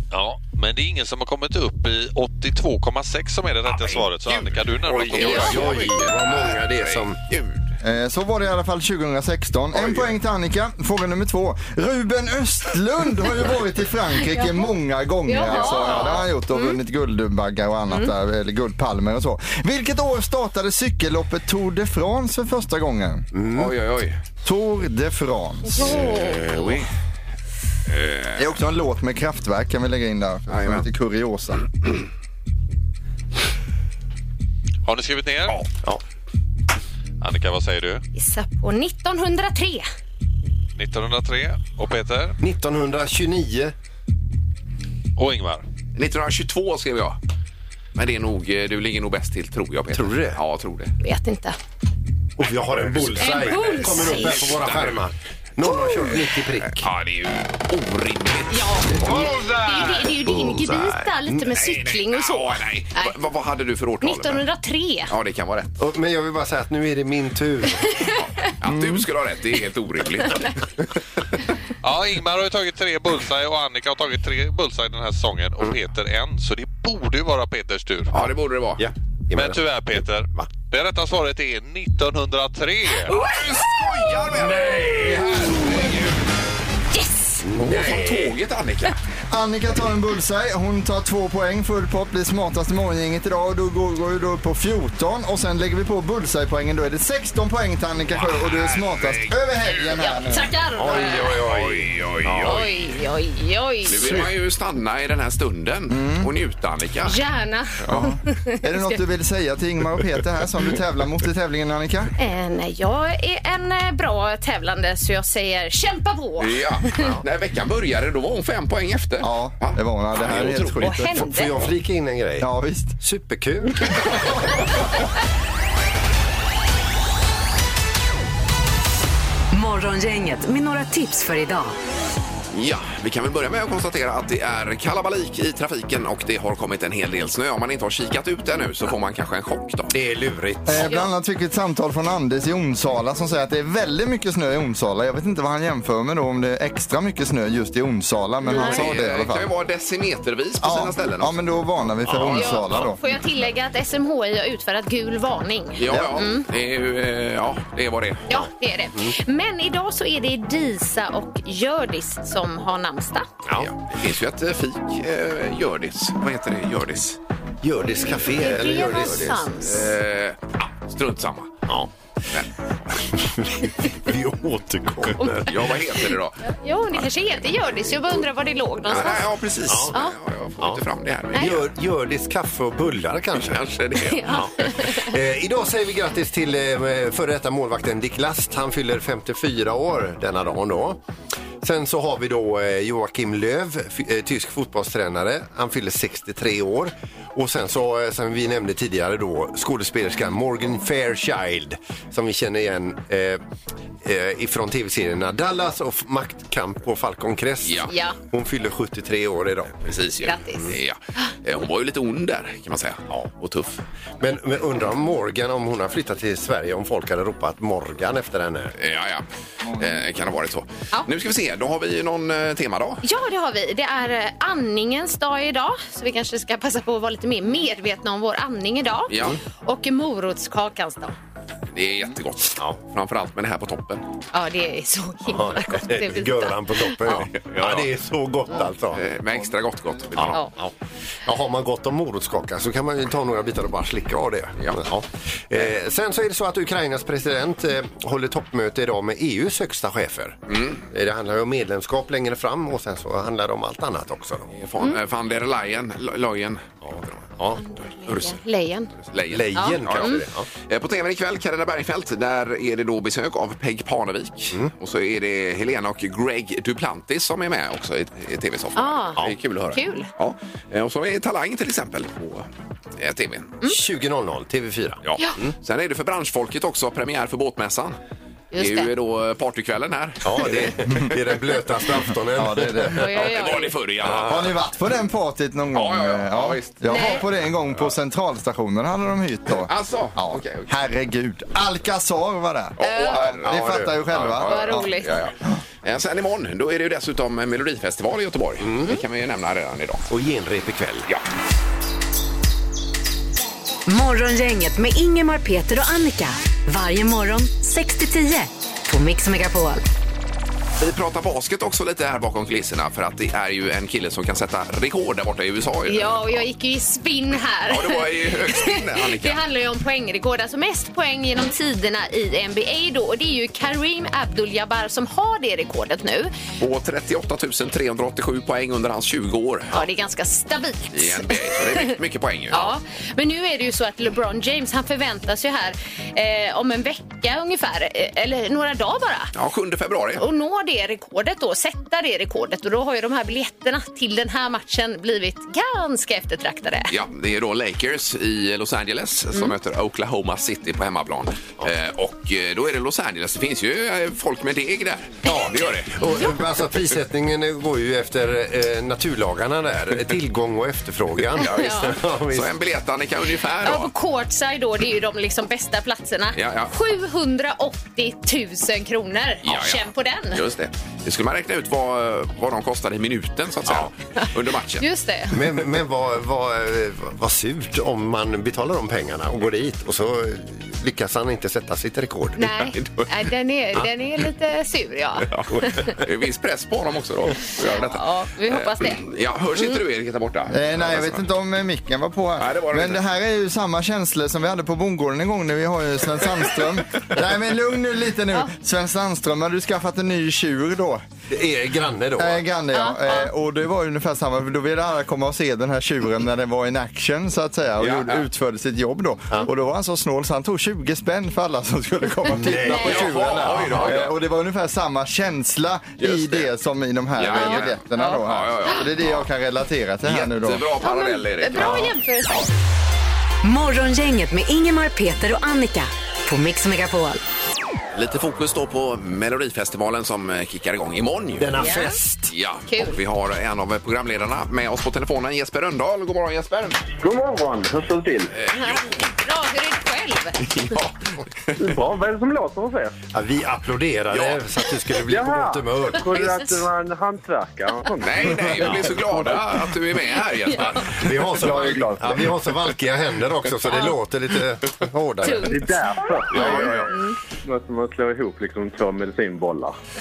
Ja, men det är ingen som har kommit upp i 82,6 som är det rätta svaret. Så Annika, du är närmast. Oj, oj, oj. Oj, vad många det är som... Gud. Eh, Så var det i alla fall 2016. En poäng till Annika. Fråga nummer två. Ruben Östlund har ju varit i Frankrike många gånger. Jaha. Alltså, ja, det har han gjort och vunnit Guldbaggar och annat där, eller Guldpalmer och så. Vilket år startade cykelloppet Tour de France för första gången? Oj, oj, oj. Tour de France. Eh, oui. Det är också en låt med Kraftwerk kan vi lägga in där. Som Jajamän. heter Kuriosa. Har ni skrivit ner? Ja. ja. Annika, vad säger du? Gissa på 1903. 1903. Och Peter? 1929. Och Ingmar? 1922 skrev jag. Men det är nog, eh, du ligger nog bäst till, tror jag. Peter. Tror du det? Ja, jag tror det. Vet inte. Och jag har en bullseye. En bullseye. Kommer upp här på våra skärmar. Någon har kört 90 prick. Ja, det är ju orimligt. Ja. Det är ju, det, det är ju din gebit där, lite med cykling och så. Ja, nej. Nej. Va- va- vad hade du för årtal? 1903. Ja, det kan vara rätt. Och- Men jag vill bara säga att nu är det min tur. Att du skulle ha rätt, det är helt orimligt. Ja, Ingmar har ju tagit tre bullseye och Annika har tagit tre bullseye den här säsongen och Peter en. Så det borde ju vara Peters tur. Ja, det borde det vara. Ja. Men tyvärr Peter, det rätta svaret är 1903. Du skojar med mig! Yes! Hon går från tåget, Annika. Annika tar en bullseye. Hon tar två poäng. Full pott blir smartast i morgongänget idag. Och då går, går ju då upp på 14. Och sen lägger vi på bullseye-poängen. Då är det 16 poäng till Annika Sjö. Och du är smartast över helgen här nu. Tackar! Oj, oj, oj, oj. oj, oj. oj. Nu vill man ju stanna i den här stunden Mm. och njuta, Annika. Gärna. Är det något du vill säga till Ingmar och Peter här som du tävlar mot i tävlingen Annika? Eh, nej, jag är en eh, bra tävlande så jag säger kämpa på! Ja. När veckan började då var hon fem poäng efter. Ja, det var hon. Det här är helt otroligt. Vad sjukt. Får- Får hände? jag flika in en grej? Ja, visst. Superkul. Morgongänget Morgongänget med några tips för idag. Ja, vi kan väl börja med att konstatera att det är kalabalik i trafiken och det har kommit en hel del snö. Om man inte har kikat ut ännu så får man kanske en chock då. Det är lurigt. Eh, bland annat fick vi ett samtal från Anders i Onsala som säger att det är väldigt mycket snö i Onsala. Jag vet inte vad han jämför med då om det är extra mycket snö just i Onsala, men han sa det i alla Det kan ju fall. vara decimetervis på Ja, sina ställen. ja, också. men då varnar vi för Onsala då. Får jag tillägga att SMHI har utfärdat gul varning? Ja, ja. Det är ju, eh, ja, det var det. Ja, det är det. Mm. Men idag så är det Disa och Hjördis som har namnsdag. Ja. Det finns ju ett eh, fik, eh, Hjördis. Vad heter det? Hjördis? Hjördis Café Det är eller Hjördis... någonstans. Eh, ah, strunt samma. Ja. Vi återkommer. ja, vad heter det då? Jo, det kanske heter Hjördis. Jag bara undrar var det låg Ja, någonstans. ja precis. Ja. Ja. Jag får inte fram det här. Nej. Gör, Hjördis Kaffe och Bullar kanske? Kanske det. Ja. Eh, idag säger vi grattis till eh, före detta målvakten Dick Last. Han fyller 54 år denna dagen då. Sen så har vi då eh, Joakim Löw, f- eh, tysk fotbollstränare. Han fyller 63 år. Och sen så, eh, som vi nämnde tidigare då, skådespelerskan Morgan Fairchild som vi känner igen eh, eh, ifrån tv-serierna Dallas och F- Maktkamp och Falcon Crest. Ja. Ja. Hon fyller 73 år idag. Precis ju. Grattis. Ja. Eh, Hon var ju lite ond där kan man säga. Ja. Och tuff. Men, men undrar om Morgan, om hon har flyttat till Sverige, om folk hade ropat Morgan efter henne. Eh, Ja, ja. Eh, Kan ha varit så. Ja. Nu ska vi se. Då har vi ju någon eh, temadag. Ja, det har vi. Det är eh, andningens dag idag, så vi kanske ska passa på att vara lite mer medvetna om vår andning idag. Ja. Och morotskakans dag. Det är jättegott. Ja. Framförallt med det här på toppen. Ja, det är så himla gott. Det finns- Göran på toppen, ja. ja. det är så gott alltså. Eh, Med extra gott gott. vill man ha. Ja. Ja, har man gott om morotskaka så kan man ju ta några bitar och bara slicka av det. Ja. Eh, sen så är det så att Ukrainas president eh, håller toppmöte idag med EUs högsta chefer. Eh, Det handlar ju om medlemskap längre fram och sen så handlar det om allt annat också. Då. Fan, eh, Van der Leyen. L- Leyen. Ja. Ursel. Lejon. Lejen. Lejen kanske Ja. Ja, ja. det är, ja. Eh, På tvn ikväll, Carina Bergfeldt, där är det då besök av Peg Parnevik. Och så är det Helena och Greg Duplantis som är med också i, i tv-soffan. Ah, det är kul att höra. kul. Ja. Eh, Och så är Talang till exempel på eh, tvn. 20.00 TV4. Ja. Mm. Sen är det för branschfolket också premiär för båtmässan. Just det är ju det. då eh, partykvällen här. Ja, det, det är den blötaste aftonen. Ja, det är det. Oj, Ja, oj, det var det oj. förr ja. Har ni varit på den partiet någon gång? Ja, ja, ja. Eh, Ja, visst. Jag Nej. var på det en gång på centralstationen hade de hyrt då. Alltså, Ja. okej. okej. Herregud, Alcazar var där. Ja, Ni fattar ju själva. Vad roligt. Ja, ja. Eh, Sen imorgon, då är det ju dessutom en melodifestival i Göteborg. Det kan vi ju nämna redan idag. Och genrep ikväll. Ja. Morgongänget med Ingemar, Peter och Annika. Varje morgon 6 till 10 på Mix Megapol. Vi pratar basket också lite här bakom kulisserna för att det är ju en kille som kan sätta rekord där borta i USA. ju. Ja, och jag gick ju i spinn här. Ja, det var i högspinn, Annika. Det handlar ju om poängrekord, alltså mest poäng genom tiderna i NBA då. Och det är ju Kareem Abdul-Jabbar som har det rekordet nu. Och 38 387 poäng under hans 20 år Ja, det är ganska stabilt. i NBA. Så det är mycket- mycket poäng ju. Ja, men nu är det ju så att LeBron James han förväntas ju här eh, om en vecka ungefär, eh, eller några dagar bara. Ja, 7 februari. Och nå det rekordet då, sätta det rekordet. Och då har ju de här biljetterna till den här matchen blivit ganska eftertraktade. Ja, det är då Lakers i Los Angeles som Mm. möter Oklahoma City på hemmaplan. Eh, och eh, då är det Los Angeles. Det finns ju eh, folk med deg där. Ja, det gör det. Och, eh, Alltså, prissättningen eh, går ju efter eh, naturlagarna där. Tillgång och efterfrågan. Ja, visst. Så en biljett, Annika, ungefär Ja, på då. courtside då, det är ju de liksom bästa platserna. Ja, ja. 780 000 kronor. ja. Känn på den. Just det. Det skulle man räkna ut vad, vad de kostade i minuten så att säga under matchen. Just det. Men, men vad, vad, eh, vad surt om man betalar de pengarna och går dit och så lyckas han inte sätta sitt rekord. Nej, nej, den är, den är lite sur ja. Ja, det är eh, viss press på dem också då. att göra detta. Eh, Ja, vi hoppas det. Mm. Ja, hörs inte du Erik där borta? Eh, nej, jag vet inte om eh, micken var på här. Nej, det var det men inte. det här är ju samma känslor som vi hade på bondgården en gång när vi har ju Sven Sandström. nej, men lugn nu lite nu. Sven Sandström, hade du skaffat en ny tjur då? Det är granne då. Eh, granne, ja. Eh, och det var ju ungefär samma, för då ville alla komma och se den här tjuren när den var in action så att säga och Ja, gjorde, ja. utförde sitt jobb då. Och då var han så snål så han tog 20 spänn för alla som skulle komma och titta på Jaha, tjuren. oj då, oj då. Eh, Och det var ungefär samma känsla i Just det. det. som i de här Ja, eh, ja. biljetterna då. Här. Ja, ja, ja. Så det är det jag kan relatera till här nu då. Jättebra parallell Erik. Bra jämförelse. Morgongänget med Ingemar, Peter och Annika på Mix Megapol. Lite fokus då på Melodifestivalen som eh, kickar igång imorgon. ju. Denna Ja. fest. Ja, Kul. och vi har en av eh, programledarna med oss på telefonen, Jesper Röndahl. God morgon Jesper! God morgon, hur står det till? Bra, hur är det själv? Ja, Bra, vad är det som låter hos er? Ja, vi applåderade Ja. så att du skulle bli på gott humör. trodde du att du var en hantverkare och sånt? nej, nej, vi blir så glada att du är med här Jesper. Vi har så, Jag är glad. ja, vi har så valkiga händer också så det låter lite hårdare. Det är Tungt. därför. Mm. Ja, ja, ja. Det är som att slå ihop liksom två medicinbollar.